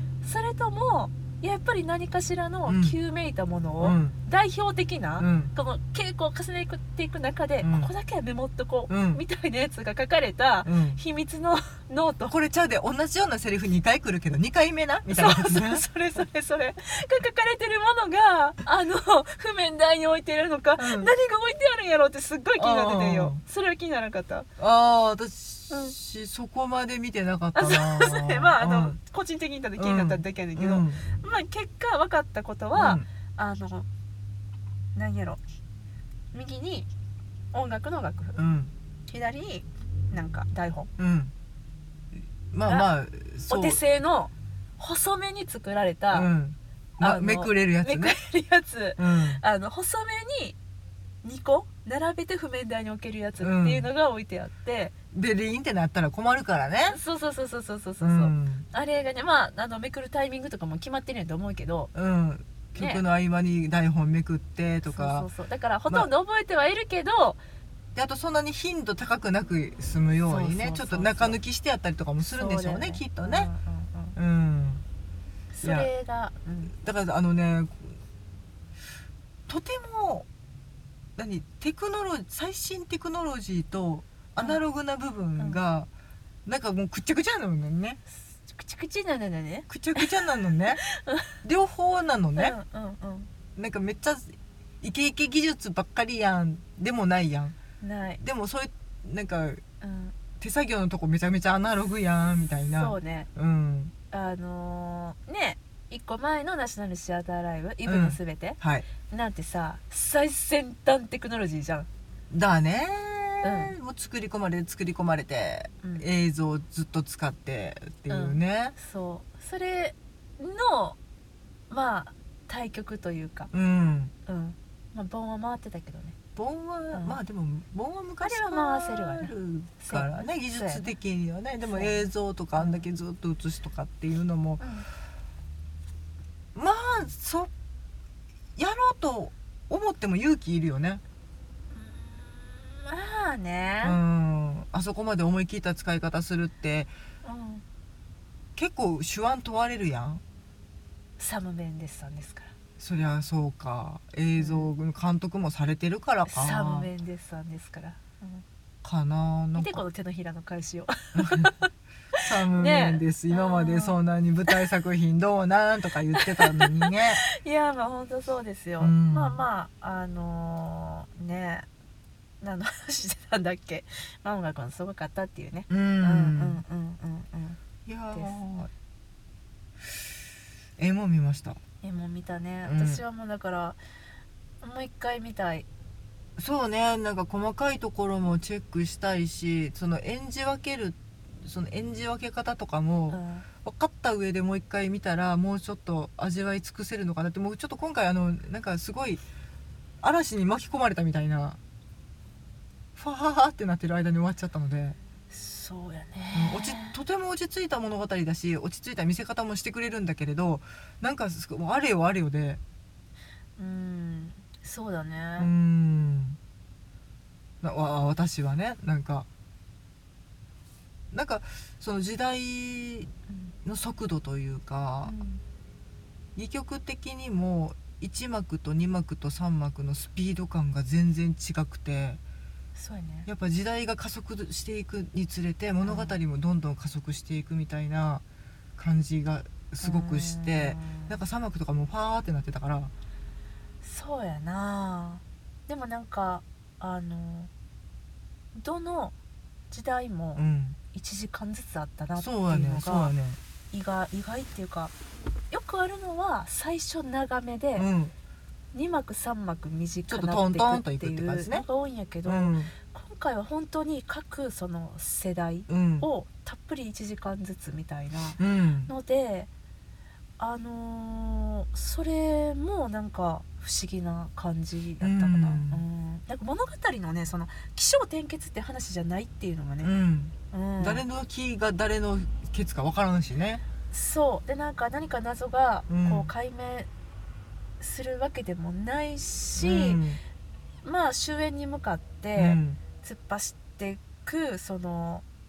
それともやっぱり何かしらのうん究めいたものを、うん代表的な、うんこの稽古を重ねていく中で、うんここだけはメモっとこう、うんみたいなやつが書かれたうん秘密のノートこれちゃうで同じようなセリフ2回来るけど2回目なみたいなやそうつそうねそれそれそれが書かれてるものがあの譜面台に置いてるのか、うん何が置いてあるんやろうってすっごい気になっててんよあそれは気にならなかったああ私、そこまで見てなかったなそれまああの、うん個人的に言ったら気になっただけやねんけど、うんまあ結果分かったことは、あの何やろ右に音楽の楽譜うん左になんか台本うんまあまあそおう手製の細めに作られた、うんまあのめくれるやつめくね、れるやつうん、あの細めに2個並べて譜面台に置けるやつっていうのが置いてあって、でリーンってなったら困るからねそうそうそうそうそうそうそう、うんあれがねまああのめくるタイミングとかも決まってるんやと思うけどうん、曲の合間に台本めくってとか、そうそうそうだからほとんど覚えてはいるけど、であとそんなに頻度高くなく済むようそうにねそうそうそうちょっと中抜きしてやったりとかもするんでしょうねきっとね、、うんうんうんうん、それが、うんだからあのねとても何テクノロジー最新テクノロジーとアナログな部分が、なんかもうくっちゃくちゃなのねくちくちなんだよねくちゃくちゃな のね両方なのね、うんうんなんかめっちゃイケイケ技術ばっかりやんでもないやんうんない、でもそういうなんかうん、手作業のとこめちゃめちゃアナログやんみたいなそうねうんあのーね一個前のナショナルシアターライブ「イブのすべてはい」なんてさ最先端テクノロジーじゃん、だねー、もう作り込まれ作り込まれてうん映像をずっと使ってっていうねそうそれのまあ対局というか、うん、うんまあ、盆は回ってたけどね盆は、うんまあでも盆は昔あれは回せるわねあるからね技そうや術的にはねでもそうやね映像とかあんだけずっと映すとかっていうのもまあそやろうと思っても勇気いるよね、まあうね、ん、あそこまで思い切った使い方するってうん、結構手腕問われるやんサム・ベンデスさんですからそりゃそうか映像の監督もされてるからかサム・な、ベンデスさんですから、うんかなな見んてこかの手のひらの返しを サムメンです、ねえ今までそんなに舞台作品どうなんとか言ってたのにねいやまあ本当そうですよ、うんまあまああのーね何の話してたんだっけまあ音楽のすごかったっていうね、うんうん、うんうんうんうんいやー絵も見ましたえもう見たね、うん私はもうだからもう一回見たいそうねなんか細かいところもチェックしたいしその演じ分けるその演じ分け方とかも、うん分かった上でもう一回見たらもうちょっと味わい尽くせるのかなってもうちょっと今回あのなんかすごい嵐に巻き込まれたみたいなファハハってなってる間に終わっちゃったので、そうやねうん落ちとても落ち着いた物語だし落ち着いた見せ方もしてくれるんだけれどなんかすごいもうあれよあれよでうんそうだうねー、んなわ私はねなんかなんかその時代うんの速度というか、二曲的にも1幕と2幕と3幕のスピード感が全然違くてそうやねやっぱ時代が加速していくにつれて物語もどんどん加速していくみたいな感じがすごくしてうんなんか3幕とかもうファーってなってたからそうやなでもなんかあのどの時代もうん1時間ずつあったなっていうそうやねのそうやがね意外意外っていうかよくあるのは最初長めでうん2幕3幕短くちょっとなトっンてトンといいくくっっててい感じうねのが多いんやけどう今ん回は本当に各その世代うんをたっぷり1時間ずつみたいなうんのであのーそれもなんか不思議な感じだったかな,、ううんんなんか物語のねその起承転結って話じゃないっていうのがうね、んうん誰の気が誰のケツか分からんしねそうでなんか何か謎がうんこう解明するわけでもないし、うんまあ終焉に向かっうてん突っ走ってくその